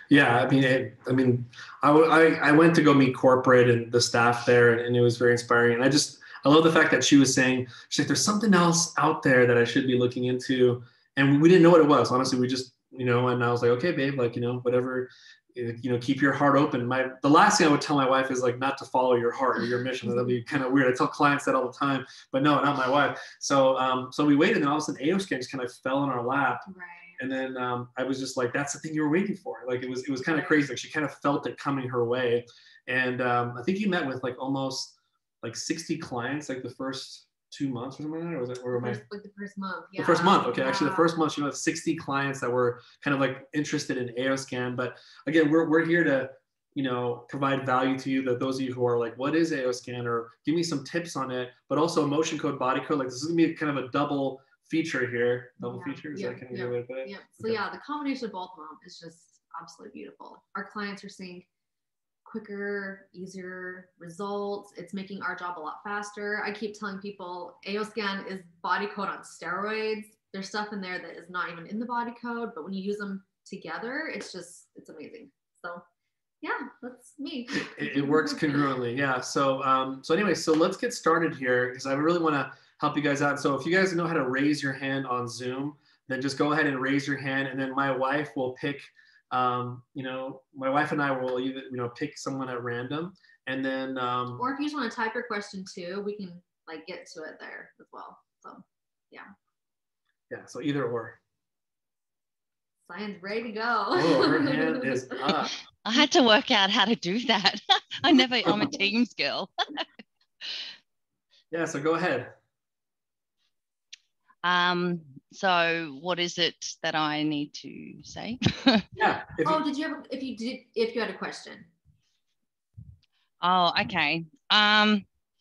Yeah, I mean, it, I mean, I, I, I went to go meet corporate and the staff there, and, and, it was very inspiring. And I just, I love the fact that she was saying, she's like, there's something else out there that I should be looking into, and we didn't know what it was. Honestly, we just, you know, and I was like, okay, babe, like, you know, whatever, you know, keep your heart open. My, the last thing I would tell my wife is like not to follow your heart or your mission. That'd be kind of weird. I tell clients that all the time, but no, not my wife. So, um, so we waited, and all of a sudden, AO scan just kind of fell in our lap. Right and then um, I was just like, that's the thing you were waiting for. Like it was, it was kind of crazy. Like she kind of felt it coming her way. And um, I think you met with like almost like 60 clients, like the first two months or something like that, or was it, or first, like the first month, yeah. The first month, okay. Yeah. Actually, the first month, she met 60 clients that were kind of like interested in AOScan. But again, we're, we're here to, you know, provide value to you that those of you who are like, what is AOScan or give me some tips on it, but also motion code, body code. Like this is gonna be kind of a double feature here, double yeah. features. Yeah. I can yeah. way to put it. Yeah. So okay. yeah, the combination of both of them is just absolutely beautiful. Our clients are seeing quicker, easier results. It's making our job a lot faster. I keep telling people AOScan is body code on steroids. There's stuff in there that is not even in the body code, but when you use them together, it's just it's amazing. So yeah, that's me. it, it works congruently. Yeah. So um, so anyway, so let's get started here because I really want to help you guys out. So if you guys know how to raise your hand on Zoom, then just go ahead and raise your hand, and then my wife will pick. Um, you know, my wife and I will either you know pick someone at random, and then. Um, or if you just want to type your question too, we can like get to it there as well. So, yeah. Yeah. So either or. Science ready to go. Oh, her hand is up. I had to work out how to do that. I never. I'm a Teams girl. yeah. So go ahead. Um, so what is it that I need to say? yeah. oh, did you ever, if you did, if you had a question? Oh, okay. Um,